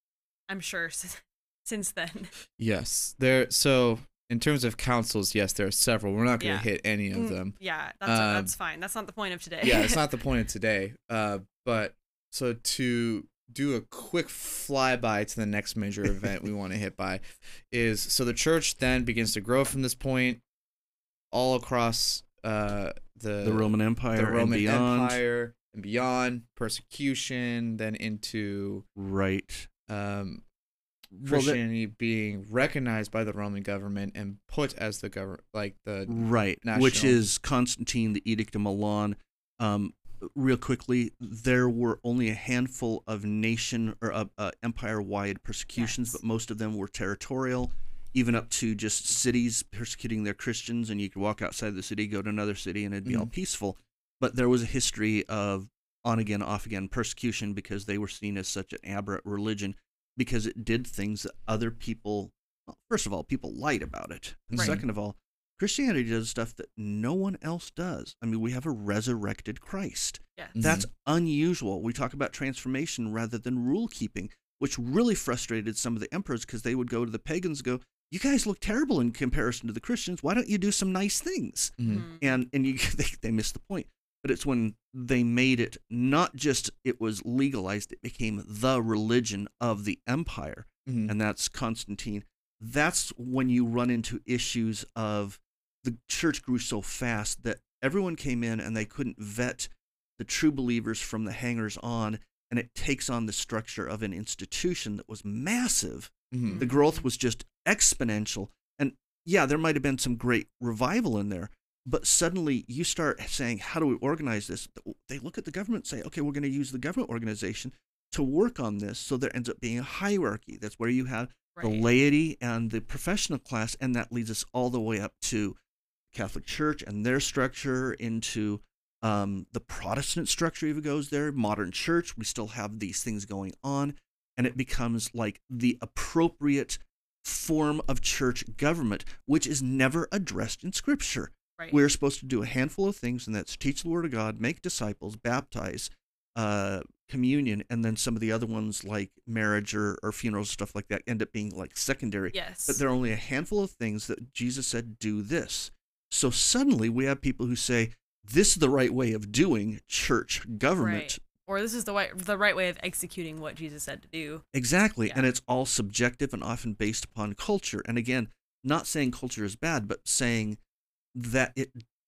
I'm sure, since then. Yes, there. So in terms of councils, yes, there are several. We're not going Yeah. to hit any of Mm, them. Yeah, that's, Um, that's fine. That's not the point of today. yeah, it's not the point of today. Uh, but so to do a quick flyby to the next major event we want to hit by is so the church then begins to grow from this point all across uh, the the Roman Empire the and Roman beyond. Empire and beyond, persecution, then into Right. um, Well, that- Christianity being recognized by the Roman government and put as the government, like the Right, which is Constantine, the Edict of Milan. Um, real quickly, there were only a handful of nation or uh, uh, empire-wide persecutions, Yes. but most of them were territorial, even up to just cities persecuting their Christians, and you could walk outside the city, go to another city, and it'd be all Mhm. peaceful. But there was a history of on again, off again persecution because they were seen as such an aberrant religion because it did things that other people. Well, first of all, people lied about it, and Right. second of all, Christianity does stuff that no one else does. I mean, we have a resurrected Christ. Yes. That's unusual. We talk about transformation rather than rule keeping, which really frustrated some of the emperors because they would go to the pagans and go, "You guys look terrible in comparison to the Christians. Why don't you do some nice things?" Mhm. Mhm. And and you they, they missed the point. But it's when they made it not just it was legalized, it became the religion of the empire Mhm. and that's Constantine. That's when you run into issues of the church grew so fast that everyone came in and they couldn't vet the true believers from the hangers on, and it takes on the structure of an institution that was massive. Mhm. The growth was just exponential. And yeah, there might have been some great revival in there, but suddenly you start saying, How do we organize this? They look at the government and say, Okay, we're going to use the government organization to work on this. So there ends up being a hierarchy. That's where you have the laity and the professional class, and that leads us all the way up to Catholic Church and their structure into um, the Protestant structure even goes there. Modern church, we still have these things going on, and it becomes like the appropriate form of church government, which is never addressed in Scripture. Right. We're supposed to do a handful of things, and that's teach the Word of God, make disciples, baptize, uh, communion, and then some of the other ones like marriage or, or funerals, stuff like that, end up being like secondary. yes. But there are only a handful of things that Jesus said, do this. So suddenly we have people who say, this is the right way of doing church government. Right. Or this is the way, the right way of executing what Jesus said to do. Exactly. Yeah. And it's all subjective and often based upon culture. And again, not saying culture is bad, but saying that it